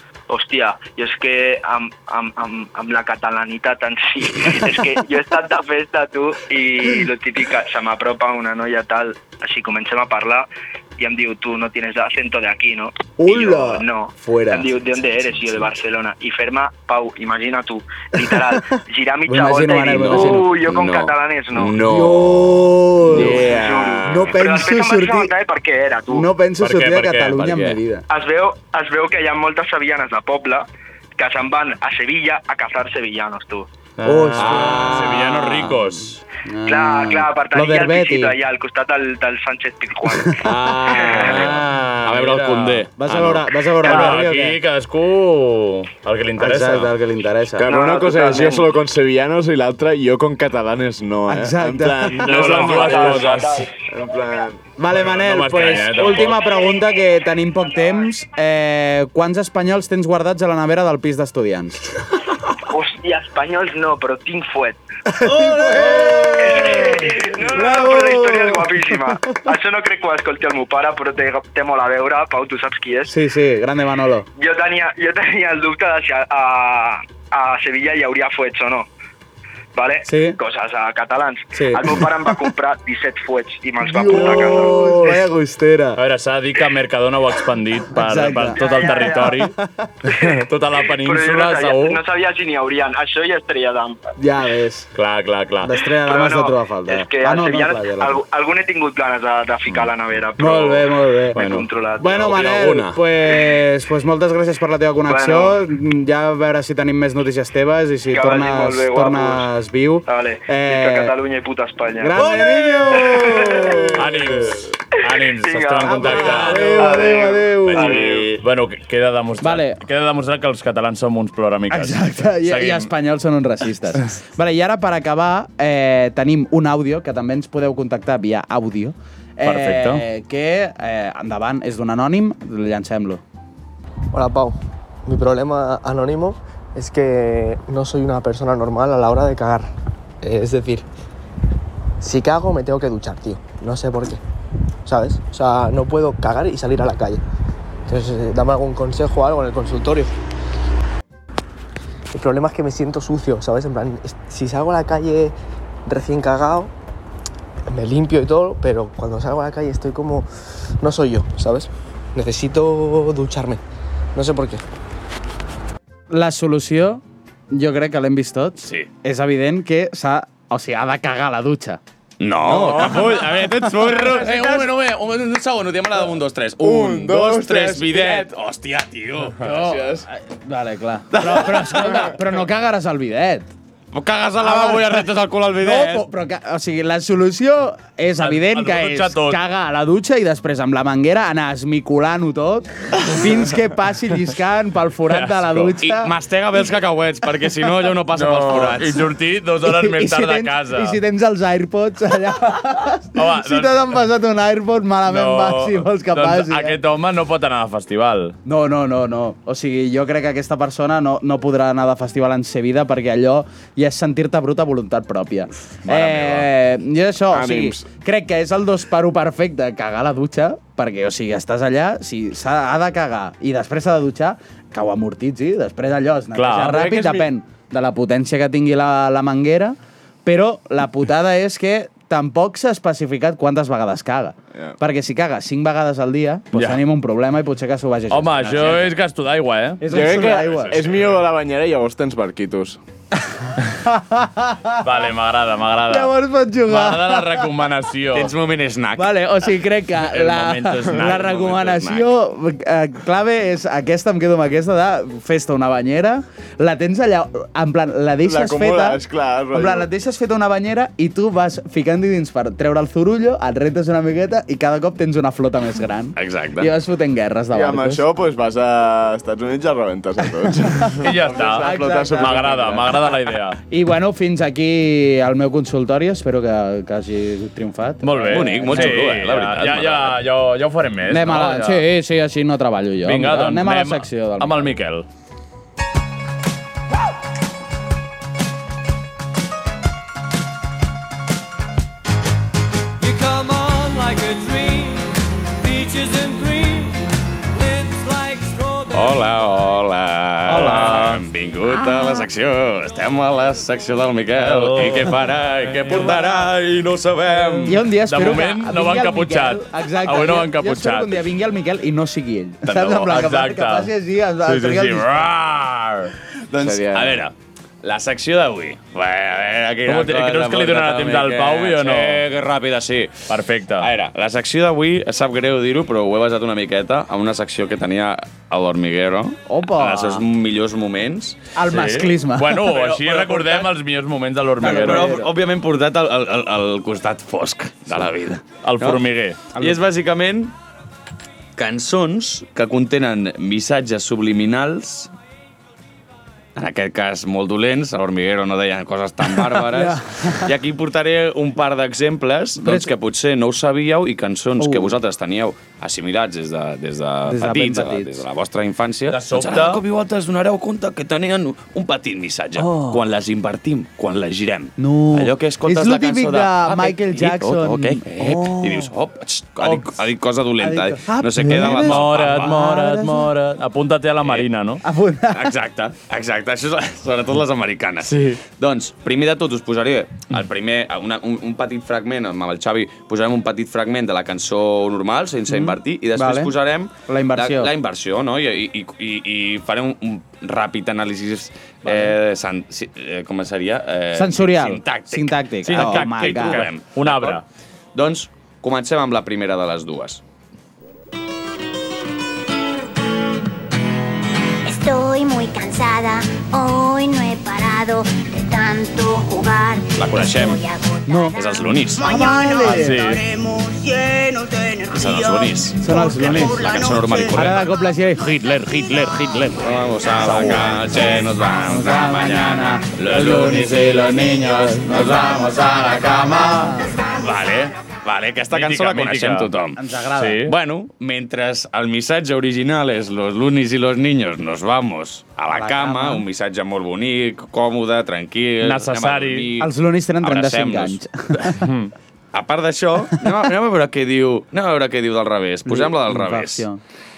Hòstia, jo és que amb, amb, amb, amb la catalanitat en si, és que jo he estat de festa, tu, i lo típic que se m'apropa una noia tal, així comencem a parlar, i em diu, tu no tienes acento de aquí, no? I jo, Ula! no. Fuera. Em diu, ¿de dónde eres? I jo, de Barcelona. I fer-me, Pau, imagina tu, literal, girar M'ho mitja imagino, volta i Manel, dir, m'ho imagino. uh, jo com No. catalanes no. Dios. Yeah. No Però penso després em vaig sortir... preguntar eh, per què era, tu. No penso Per què, sortir de per què, Catalunya en per mi què? vida. Es veu, es veu que hi ha moltes sevillanes de poble que se'n van a Sevilla a cazar sevillanos, tu. Ah, sevillanos ricos. Ah. Clar, clar, per Lo tenir del el Betis. pisito allà al costat del, del Sánchez Pizjuán. Ah, a veure el Condé. Vas a veure, vas a veure el barri o aquí què? cadascú el que li interessa. Exacte, el que li interessa. Claro, una cosa és jo solo con sevillanos i l'altra jo con catalanes no, eh? Exacte. En plan, No, no, són dues dues coses. En plan... Vale, Manel, m'estranya, pues, eh, tampoc. última pregunta que tenim poc temps. Eh, quants espanyols tens guardats a la nevera del pis d'estudiants? Hòstia, espanyols no, però tinc fuet. No, no, Bravo! però la Eh! història és guapíssima. Això no crec que ho escolti el meu pare, però té, té molt a veure. Pau, tu saps qui és? Sí, sí, grande Manolo. Jo tenia, jo tenia el dubte de si a, a, a Sevilla hi hauria fuets o no. Vale? Sí. Coses a catalans. Sí. Mm. El meu pare em va comprar 17 fuets i me'ls va portar a casa. Oh, vaya gustera. A veure, s'ha de dir que Mercadona ho ha expandit per, Exacte. per tot el Ja, ja, territori, ja. tota la Però jo no península, sabia, segur. no sabia si n'hi haurien. Això i Estrella d'Am. Ja ves. Clar, clar, clar. D'Estrella d'Am has de trobar a faltar. És que Ah, ah, no, no, no, Sevilla, clar, ja no, l'has de- algun he tingut ganes de, de ficar a la nevera, però... Molt bé, molt bé. M'he controlat. Bueno, Manel, pues, pues moltes gràcies per la teva connexió. Bueno. Ja a veure si tenim més notícies teves i si Que vagi tornes, molt bé, guapos. tornes es viu. Eh, Vale, visca Catalunya i puta Espanya. gran Ole! Ànims, ànims, estem en contacte. adéu, adéu, adéu. Adéu. Bueno, que- queda demostrat, vale. queda demostrat que els catalans som uns ploramiques. Exacte, i, i espanyols són uns racistes. Vale, I ara, per acabar, eh, tenim un àudio, que també ens podeu contactar via àudio, Perfecte. que eh, endavant és d'un anònim, llancem-lo. Hola Pau, mi problema anónimo es que no soy una persona normal a la hora de cagar. Eh, Es decir, si cago me tengo que duchar, tío. No sé por qué. ¿Sabes? O sea, no puedo cagar y salir a la calle. Entonces, eh, dame algún consejo o algo en el consultorio. El problema es que me siento sucio, ¿sabes? En plan, es- si salgo a la calle recién cagado, me limpio y todo, pero cuando salgo a la calle estoy como... No soy yo, ¿sabes? Necesito ducharme. No sé por qué. La solució, jo crec que l'hem vist tots, sí. és evident que s'ha o sigui, ha de cagar a la dutxa. No, No. capull. A veure, tu ets burro. Eh, Eh, un un moment, moment, un moment, un segon, ho diem a la de 1, 2, 3. 1, 2, 3, bidet. Hòstia, tio. Gràcies. Eh, Vale, clar. Però, però escolta, però no cagaràs al bidet. Cagues a la lavabo i arretes el cul al bidet. No, però, però, o sigui, la solució és evident que és tot. cagar a la dutxa i després amb la manguera anar esmiculant-ho tot fins que passi lliscant pel forat de la dutxa. I mastega bé els cacauets, perquè si no allò no passa No, pels forats. i sortir dues hores I- i més si tard de tens- casa. I si tens els AirPods allà... Home, si doncs- t'has empassat un AirPod, malament no, va, si vols que doncs passi. eh? aquest home no pot anar a festival. No, no, no, no. O sigui, jo crec que aquesta persona no, no podrà anar de festival en ser vida perquè allò ja és sentir-te brut a voluntat pròpia. Eh, jo això, o sigui, Ànims. crec que és el dos per un perfecte, cagar a la dutxa, perquè, o sigui, estàs allà, si s'ha ha de cagar i després s'ha de dutxar, que ho amortitzi, després allò es neteja Clar, crec que ràpid, és mi- depèn de la potència que tingui la, la manguera, però la putada és que tampoc s'ha especificat quantes vegades caga. Yeah. Perquè si caga cinc vegades al dia, doncs Ja. tenim un problema i potser que s'ho vagi Home, això gestionant. és gasto d'aigua, eh? És Jo gasto crec que d'aigua. És millor a la banyera i llavors tens barquitos. Vale, m'agrada, m'agrada. Llavors pots jugar. M'agrada la recomanació. Tens moment snack. Vale, o sigui, crec que El la, momento snack, la el recomanació eh, clave és aquesta, em quedo amb aquesta, de fes-te una banyera, la tens allà, en plan, la deixes feta... L'acumules, clar, En plan, la deixes feta una banyera i tu vas ficant-hi dins per treure el zurullo, et rentes una miqueta i cada cop tens una flota més gran. Exacte. I vas fotent guerres de I amb barcos. això doncs, vas a Estats Units i els rebentes a tots. I ja està. Exacte. M'agrada, m'agrada la idea. I bueno, fins aquí el meu consultori, espero que, que hagi triomfat. Molt bé. Bonic, molt xulo, eh, la veritat, Ja, ja, m'agrada. ja, ja ho farem més. Anem a la... no? Ja. Sí, sí, així no treballo jo. Vinga, doncs anem a la anem secció del... Amb el Miquel. You come on like a dream, peaches and cream, lips like strawberry. Hola, hola. Hola. Benvingut a la secció. Estem a la secció del Miquel. Oh. I què farà, i què portarà, i no ho sabem. Jo un dia espero de moment, que no van vingui el caputxat. Miquel, exacte. Avui no van Jo- Jo espero que un caputxat. dia vingui el Miquel i no sigui ell. Tant Saps? de bo, En plan, que, passi, que exacte. passi així... Es, Sí, sí, es- sí. Rar! Doncs, a veure, la secció d'avui. Bé, A veure, quina Com ho té- cosa, creus que li donarà pobret temps al Miquel. Pau, o no? Sí, que ràpida, sí. Perfecte. A veure, la secció d'avui, sap greu dir-ho, però ho he basat una miqueta en una secció que tenia a l'Hormiguero. Opa! En els seus millors moments. El masclisme. Bueno, Però- així però recordem els millors moments de l'Hormiguero. Però, òb- òbviament, portat al, al, al- al costat fosc de la vida. El formiguer. I és bàsicament cançons que contenen missatges subliminals en aquest cas molt dolents, a l'Hormiguero no deien coses tan bàrbares, i aquí portaré un par d'exemples doncs, que potser no ho sabíeu i cançons que vosaltres teníeu assimilats des de, des de, Uh. Des de ben petits, petits. des de la vostra infància. De sobte- Doncs ara de cop i volta us donareu compte que tenien un petit missatge. Oh. Quan les invertim, quan les girem. No. Allò que escoltes És lo la cançó de... típic de "Ah, bé, Michael i- oh, Jackson. Oh. ok, ep", I dius, op, txt, ha, dit, ha dit cosa dolenta. Ha eh? dit- no sé què. Mora't, davant del mora't, papa. mora't, mora't. Apunta't a la Marina, no? Exacte, exacte. Això és sobretot les americanes. Sí. Doncs, primer de tot us posaré el primer, una, un, un petit fragment, amb el Xavi posarem un petit fragment de la cançó normal, sense Mhm. invertir, i després Vale. posarem... La inversió. La, la inversió, no? I, i, i, i farem un, un ràpid anàlisi eh, san, si, eh, com seria? Eh, Sensorial. Sintàctic. Sintàctic. Oh my que hi God. trobem. Un arbre. D'acord? Doncs, comencem amb la primera de les dues. Estoy muy cansada, hoy no he parado. cansado de tanto jugar. La coneixem. No. És els Lunis. Ah, llenos de energía. Són els Lunis. Són els Lunis. La cançó normal i Ara corrent. de cop la gent... Hitler, Hitler, Hitler. Vamos a la calle, nos vamos a mañana. Los Lunis y los niños, nos vamos a la cama. Vale, vale, aquesta Mítica, cançó la mítica. coneixem tothom. Ens agrada. Sí. Bueno, mentre el missatge original és los lunis i los niños nos vamos a la, la cama, cama. un missatge molt bonic, còmode, tranquil... anem Necessari. a dormir, Els lunis tenen 35 abracem-nos. A part d'això, anem, a- anem a veure què diu anem a veure què diu del revés. Posem-la del revés. Inversió.